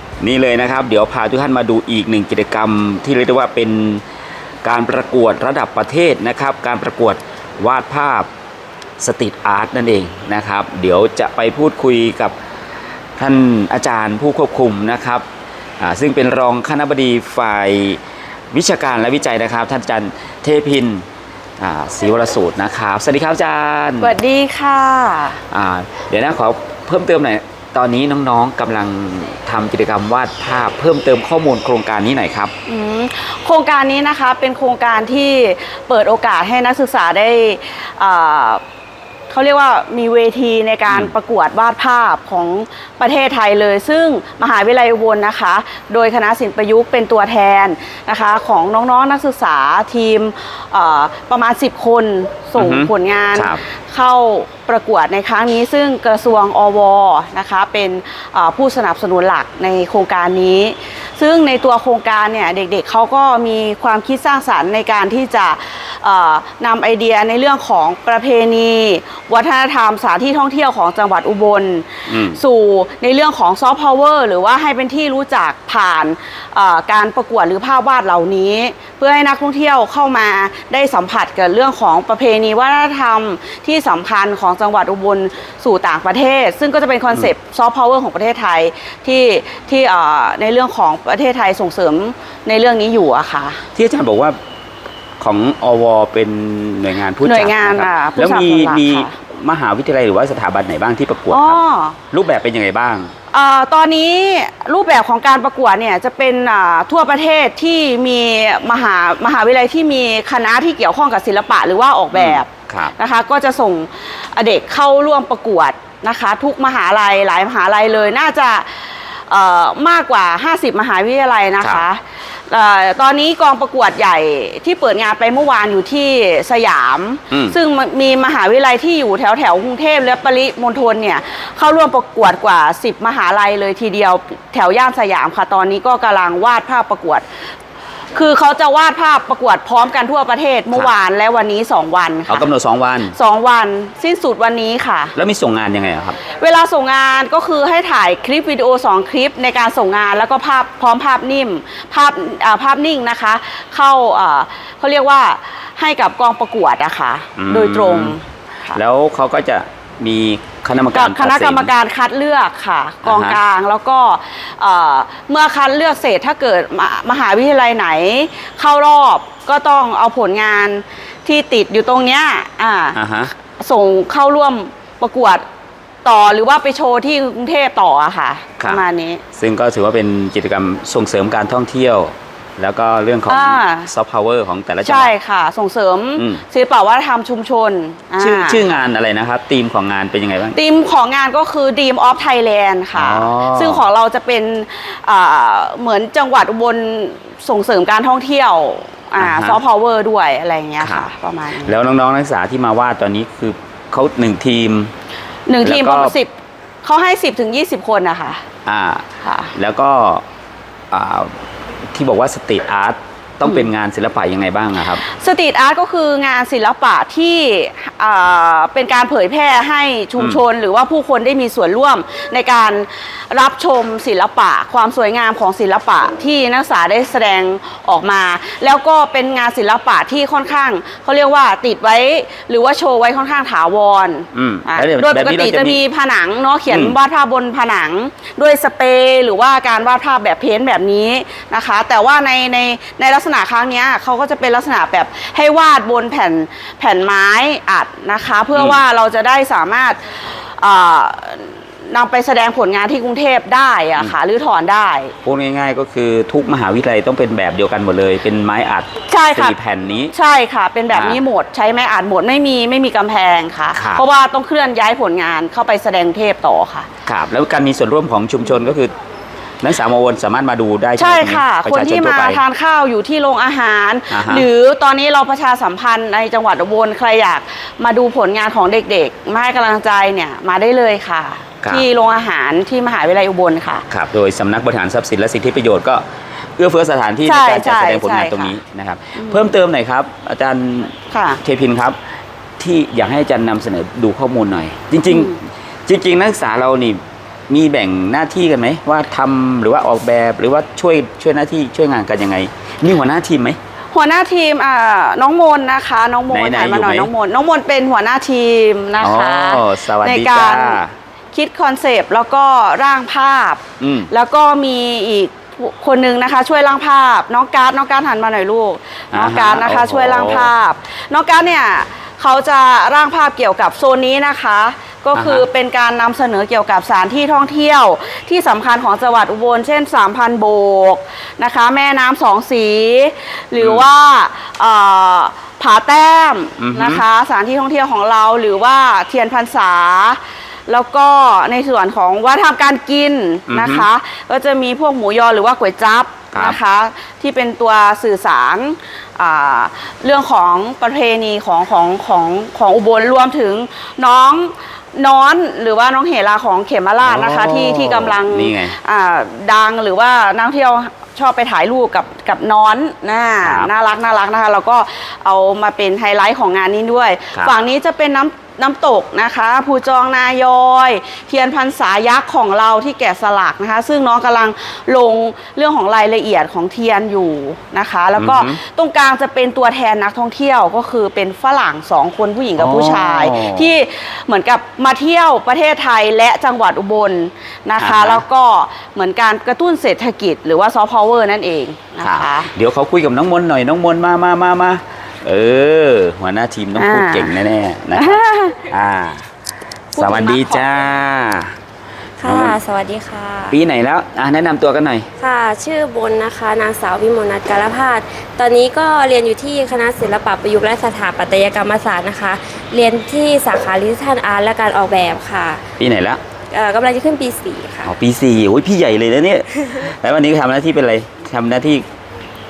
นี่เลยนะครับ เดี๋ยวพาทุกท่านมาดูอีกหนึ่งกิจกรรม ที่เรียกได้ว่าเป็นการประกวดระดับประเทศนะครับ การประกวดวาดภาพสตรีทอาร์ตนั่นเองนะครับ เดี๋ยวจะไปพูดคุยกับ ท่านอาจารย์ผู้ควบคุมนะครับอ่าซึ่งเป็นรองคณบดีฝ่ายวิชาการและวิจัยนะครับ ท่านอาจารย์เทพินอ่าศรีวรสูตรนะครับ สวัสดีครับอาจารย์ สวัสดีค่ะอ่าเดี๋ยวนะขอเพิ่มเติมหน่อยตอนนี้น้องๆกำลังทำกิจกรรมวาดภาพเพิ่มเติมข้อมูลโครงการนี้หน่อยครับอืมโครงการนี้นะคะเป็นโครงการที่เปิดโอกาสให้นักศึกษาได้อ่า เขาเรียกว่ามีเวทีในการอืมประกวดวาดภาพของประเทศไทยเลย ซึ่งมหาวิทยาลัยอุบลนะคะ โดยคณะศิลปประยุกต์เป็นตัวแทนนะคะของน้องๆนักศึกษาทีมเอ่อประมาณ 10 คนส่งอือฮึผลงานครับเข้าประกวดในครั้งนี้ ซึ่งกระทรวงอวนะคะเป็นเอ่อผู้สนับสนุนหลักในโครงการนี้ ซึ่งในตัวโครงการเนี่ยเด็กๆเขาก็มีความคิดสร้างสรรค์ในการที่จะเอ่อนำไอเดียในเรื่องของประเพณี วัฒนธรรมสถานที่ท่องเที่ยวของจังหวัดอุบลอืมสู่ในเรื่องของซอฟต์พาวเวอร์หรือว่าให้เป็นที่รู้จักผ่านเอ่อการประกวดหรือภาพวาดเหล่านี้ เพื่อให้นักท่องเที่ยวเข้ามาได้สัมผัสกับเรื่องของประเพณีวัฒนธรรมที่สำคัญของจังหวัดอุบลสู่ต่างประเทศ ซึ่งก็จะเป็นคอนเซปต์ซอฟต์พาวเวอร์ของประเทศไทยที่ที่เอ่อในเรื่องของประเทศไทยส่งเสริมในเรื่องนี้อยู่อะค่ะ ที่อาจารย์บอกว่าของอวเป็นหน่วยงานผู้จัดหน่วยงานะครับอะผู้แล้วมีสนับสนุนหลักมีค่ะมหาวิทยาลัยหรือว่าสถาบันไหนบ้างที่ประกวดอ๋อครับรูปแบบเป็นยังไงบ้างเอ่อตอนนี้รูปแบบของการประกวดเนี่ยจะเป็นอ่าทั่วประเทศที่มีมหามหาวิทยาลัยที่มีคณะที่เกี่ยวข้องกับศิลปะหรือว่าออกแบบ ครับนะคะ ก็จะส่งเด็กเข้าร่วมประกวดนะคะ ทุกมหาลัยหลายมหาลัยเลยน่าจะเอ่อมากกว่า 50 มหาวิทยาลัยนะครัคะบเอ่อตอนนี้กองประกวดใหญ่ที่เปิดงานไปเมื่อวานอยู่ที่สยามอืมซึ่งมีมหาวิทยาลัยที่อยู่แถวแถวๆกรุงเทพและปริมณฑลเนี่ยเข้าร่วมประกวดกว่า 10 มหาลัยเลยทีเดียวแถวย่านสยามค่ะ ตอนนี้ก็กำลังวาดภาพประกวด คือเขาจะวาดภาพประกวดพร้อมกันทั่วประเทศเมื่อวานและวันนี้ 2 วันเอาค่ะกำหนด 2 วันสองวัน สิ้นสุดวันนี้ค่ะ แล้วมีส่งงานยังไงอะครับ เวลาส่งงานก็คือให้ถ่ายคลิปวิดีโอ 2 คลิปในการส่งงานแล้วก็ภาพพร้อมภาพนิ่ม ภาพอ่าภาพนิ่งนะคะ เข้าอ่าเขาเรียกว่าให้กับกองประกวดอะค่ะอืมโดยตรงค่ะแล้วเขาก็จะ มีคณะกรรมกากัรบคณะกรรมการคัดเลือกค่ะ กองอ่าฮะกลางแล้วก็เอ่อเมื่อคัดเลือกเสร็จถ้าเกิดมมหาวิทยาลัยไหน เข้ารอบก็ต้องเอาผลงานที่ติดอยู่ตรงเนี้ยอ่าอ่าฮะ ส่งเข้าร่วมประกวดต่อหรือว่าไปโชว์ที่กรุงเทพต่ออะค่ะคปรับ ระมาณนี้ ซึ่งก็ถือว่าเป็นกิจกรรมส่งเสริมการท่องเที่ยว แล้วก็เรื่องของอ่า ซอฟต์พาวเวอร์ของแต่ละจังหใช่วัด ค่ะ ส่งเสริมอืม ศิลปวัฒนธรรมชุมชนชื่อาชื่องานอะไรนะครับธีมของงานเป็นยังไงบ้างทีมของงานก็คือ Dream of Thailand ค่ะ อ๋อ ซึ่งของเราจะเป็นอ่าเหมือนจังหวัดอุบลส่งเสริมการท่องเที่ยวอ่าฮะซอฟต์พาวเวอร์ด้วยอะไรอย่างเงี้ยครัค่ะบประมาณนี้แล้วน้องๆนักศึกษาที่มาวาดตอนนี้คือเขาหนึ่งทีม หนึ่งทีมแล้วก็ประมาณสิบเขาให้10ถึง20คนนะคะอ่า ค่ะ แล้วก็อ่า ที่บอกว่าสตรีทอาร์ต ต้องเป็นงานศิลปะยังไงบ้างอะครับ สตรีทอาร์ตก็คืองานศิลปะที่อ่าเป็นการเผยแพร่ให้ชุมชน หรือว่าผู้คนได้มีส่วนร่วมในการรับชมศิลปะ ความสวยงามของศิลปะที่นักศึกษาได้แสดงออกมา แล้วก็เป็นงานศิลปะที่ค่อนข้างเขาเรียกว่าติดไว้ หรือว่าโชว์ไว้ค่อนข้างถาวรอืมอะแล้วเดี๋ยวโดยแบปบกนี้ติเราจะจะมีมีผนังเนาะเขียนอืม วาดภาพบนผนังด้วยสเปรย์หรือว่าการวาดภาพแบบเพ้นท์แบบนี้นะคะ แต่ว่าในในในลักษณะครั้งเนี้ยเขาก็จะเป็นลักษณะแบบให้วาดบนแผ่นแผ่นไม้อัดนะคะ เพื่อว่าเราจะได้สามารถเอ่อนำไปแสดงผลงานที่กรุงเทพได้อะค่ะหรือถอนได้ พูดง่ายๆก็คือทุกมหาวิทยาลัยต้องเป็นแบบเดียวกันหมดเลย เป็นไม้อัดใช่ค่ะ สี่แผ่นนี้ ใช่ค่ะ เป็นแบบนี้อ่าหมดใช้ไม้อัดหมดไม่มีไม่มีกำแพงค่ะ ครับ เพราะว่าต้องเคลื่อนย้ายผลงานเข้าไปแสดงเทพต่อค่ะ ครับแล้วการมีส่วนร่วมของชุมชนก็คือ นักศึกษามวลสามารถมาดูได้ใช่ไหมค่ะประคนชาชที่ทั่วมาไป ทานข้าวอยู่ที่โรงอาหาร อ่าฮะหรือตอนนี้เราประชาสัมพันธ์ในจังหวัดอุบลใครอยากมาดูผลงานของเด็กๆ มาให้กำลังใจเนี่ยมาได้เลยค่ะ ครับ ที่โรงอาหารที่มหาวิทยาลัยอุบลค่ะ ครับโดยสำนักบริหารทรัพย์สินและสิทธิประโยชน์ก็เอื้อเฟื้อสถานที่ใช่ในการจัดแสดงใช่ผลงานใช่ ตรงนี้ค่ะนะครับเพิ่มเติมหน่อยครับ อาจารย์ค่ะ เทพินครับ ที่อยากให้อาจารย์นำเสนอดูข้อมูลหน่อย จริงอืมๆจริง ๆ นักศึกษาเรานี่ มีแบ่งหน้าที่กันไหมว่าทำหรือว่าออกแบบหรือว่าช่วยช่วยหน้าที่ช่วยงานกันยังไงมีหัวหน้าทีมไหมหัวหน้าทีมอ่าน้องมนนะคะ น้องมนไหนๆถ่ายมาหน่อยอยู่ไหมน้องมนน้องมนเป็นหัวหน้าทีมนะคะอ๋อสวัสในดีกาจ้ารคิดคอนเซปต์แล้วก็ร่างภาพอืมแล้วก็มีอีกคนนึงนะคะ ช่วยร่างภาพ น้องการ์ดน้องการ์ดหันมาหน่อยลูก น้องการ์ดนะคะอ่าฮะช่วยร่างภาพ น้องการ์ดเนี่ย เขาจะร่างภาพเกี่ยวกับโซนนี้นะคะ ก็คืออาฮะเป็นการนำเสนอเกี่ยวกับสถานที่ท่องเที่ยว ที่สำคัญของจังหวัดอุบลเช่น 3,000 โบกนะคะ แม่น้ำสองสี หรือว่าเอ่อผาแต้มอือฮึนะคะสถานที่ท่องเที่ยวของเราหรือว่าเทียนพรรษา แล้วก็ในส่วนของวัฒนธรรมการกินนะคะ ก็จะมีพวกหมูยอหรือว่าก๋วยจั๊บ ครับนะคะ ที่เป็นตัวสื่อสารอ่าเรื่องของประเพณีของของของของอุบลรวมถึงน้องน้อนหรือว่าน้องเฮลาของเขมราชนะคะอ๋อที่ที่กำลังนี่ไงอ่าดังหรือว่านักท่องเที่ยวชอบไปถ่ายรูปกับกับน้อนน่าครับน่ารักน่ารักนะคะเราก็เอามาเป็นไฮไลท์ของงานนี้ด้วย ครับ ฝั่งนี้จะเป็นน้ำ น้ำตกนะคะภูจองนายอย เทียนพรรษายักษ์ของเราที่แกะสลักนะคะ ซึ่งน้องกำลังลงเรื่องของรายละเอียดของเทียนอยู่นะคะ แล้วก็อือฮึตรงกลางจะเป็นตัวแทนนักท่องเที่ยวก็คือเป็นฝรั่งสองคนผู้หญิงกับอ๋อผู้ชายที่เหมือนกับมาเที่ยวประเทศไทยและจังหวัดอุบลนะคะ อ่าฮะ แล้วก็เหมือนการกระตุ้นเศรษฐกิจหรือว่าซอฟต์พาวเวอร์นั่นเองนะรับคะ เดี๋ยวเขาคุยกับน้องมนต์หน่อยน้องมนต์มามามามา เออ หัวหน้าทีมต้องพูดอ่าเก่งแน่ๆนะครับอ่าพูดสวัสดีจ้า ค่ะ สวัสดีค่ะ ปีไหนแล้ว อะแนะนำตัวกันหน่อย ค่ะ ชื่อบนนะคะ นางสาววิมลนัทกาลพาสตอนนี้ก็เรียนอยู่ที่คณะศิลปะประยุกต์และสถาปัตยกรรมศาสตร์นะคะ เรียนที่สาขาดิจิทัลอาร์ตและการออกแบบค่ะ ปีไหนแล้วเอ่อกำลังจะขึ้นปี4ค่ะ อ๋อ ปีสี่โอ้ยพี่ใหญ่เลยนะเนี่ย แล้ววันนี้ทำหน้าที่เป็นอะไรทำหน้าที่